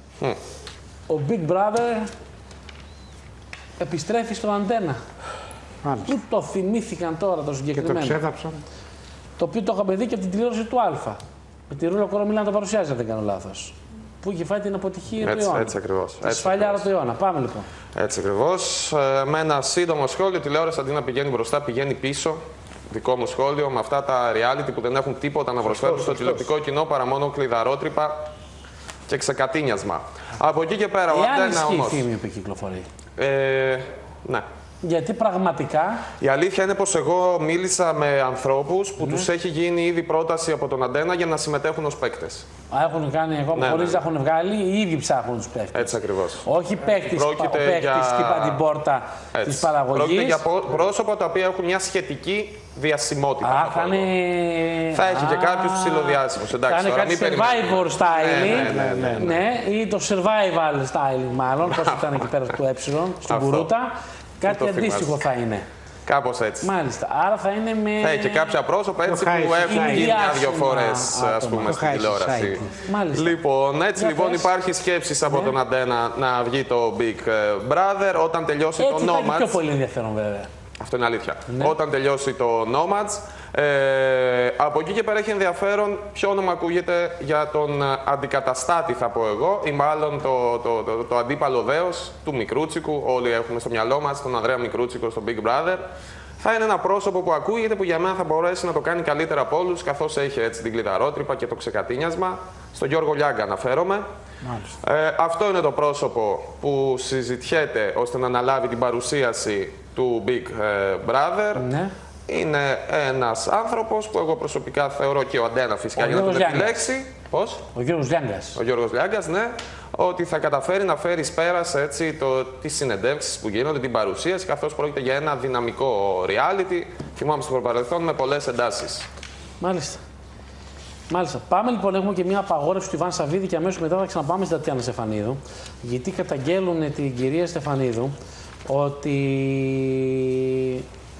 Ο Big Brother επιστρέφει στον αντένα. Μάλιστα. Πού το θυμήθηκαν τώρα το Και το συγκεκριμένο; ξέδαψαν. Το οποίο το είχαμε δει και από την τηλεόραση του Α. Με τη Ρούλα Κορομίλα να το παρουσιάζει, αν δεν κάνω λάθος. Που είχε φάει την αποτυχία του Έτσι, αιώνα. έτσι ακριβώς, Της έτσι σφαλιάρας ακριβώς. του αιώνα. Πάμε λοιπόν. Έτσι ακριβώς. Με ένα σύντομο σχόλιο, η τηλεόραση αντί να πηγαίνει μπροστά, πηγαίνει πίσω. Δικό μου σχόλιο με αυτά τα reality που δεν έχουν τίποτα να προσφέρουν στο τηλεοπτικό κοινό παρά μόνο κλειδαρότρυπα και ξεκατίνιασμα. Από εκεί και πέρα, ο Εάν Αντένα ισχύει η όμω. φήμη που κυκλοφορεί. Ε, ναι. Γιατί πραγματικά; Η αλήθεια είναι πως εγώ μίλησα με ανθρώπους που τους έχει γίνει ήδη πρόταση από τον Αντένα για να συμμετέχουν ως παίκτες. α, έχουν κάνει ακόμα Ναι, χωρίς ναι. να έχουν βγάλει, οι ίδιοι ψάχνουν τους παίχτε. Έτσι ακριβώς. Όχι παίχτη που Πρόκειται παίχτης για- χτυπά την πόρτα της Έτσι. παραγωγής. Πρόκειται για πο- πρόσωπα τα οποία έχουν μια σχετική διασημότητα. Α, θα θα πω εγώ. είναι. Θα έχει και Α, κάποιους ψηλοδιάσημους, εντάξει, Θα είναι τώρα κάτι μην περιμένουμε. survivor styling. Ναι, ναι, ναι, ναι, ναι, ή το survival styling μάλλον. Πώς ήταν εκεί πέρα του ε, στην Αυτό. Μπουρούτα. Κάτι το αντίστοιχο θυμάσαι. θα είναι. Κάπως έτσι. Μάλιστα. Άρα θα είναι με. Θα έχει και κάποια πρόσωπα έτσι Το που high έχουν society. γίνει μια-δυο Διάσημα φορές, ας άτομα. πούμε, Το στην high τηλεόραση. society. Μάλιστα. Λοιπόν, έτσι Για λοιπόν πες. υπάρχει σκέψη από Ναι. τον Αντένα να βγει το Big Brother όταν τελειώσει Έτσι το θα έχει πιο Nomads. πολύ ενδιαφέρον βέβαια. Αυτό είναι αλήθεια. Ναι. Όταν τελειώσει το Nomads, ε, από εκεί και πέρα έχει ενδιαφέρον ποιο όνομα ακούγεται για τον ε, αντικαταστάτη, θα πω εγώ, ή μάλλον το, το, το, το αντίπαλο δέος του Μικρούτσικου. Όλοι έχουμε στο μυαλό μας τον Ανδρέα Μικρούτσικο στο Big Brother. Θα είναι ένα πρόσωπο που ακούγεται που για μένα θα μπορέσει να το κάνει καλύτερα από όλους, καθώς έχει έτσι την κλειδαρότρυπα και το ξεκατίνιασμα. Στο Γιώργο Λιάγκα αναφέρομαι. Μάλιστα. Ε, αυτό είναι το πρόσωπο που συζητιέται ώστε να αναλάβει την παρουσίαση του Big ε, Brother. Ναι. Είναι ένας άνθρωπος που εγώ προσωπικά θεωρώ και ο Αντένας φυσικά Ο για να τον Γιώργος Λιάγκας. επιλέξει. Πώς; Ο Γιώργος Λιάγκας. Ο Γιώργος Λιάγκας, ναι. Ότι θα καταφέρει να φέρει εις πέρας έτσι, το, τις συνεντεύξεις που γίνονται, την παρουσίαση, καθώς πρόκειται για ένα δυναμικό reality. Θυμάμαι στο παρελθόν με πολλές εντάσεις. Μάλιστα. Μάλιστα. Πάμε λοιπόν, έχουμε και μια απαγόρευση του Ιβάν Σαββίδη και αμέσως μετά θα ξαναπάμε στην Τατιάνα Στεφανίδου. Γιατί καταγγέλουν την κυρία Στεφανίδου ότι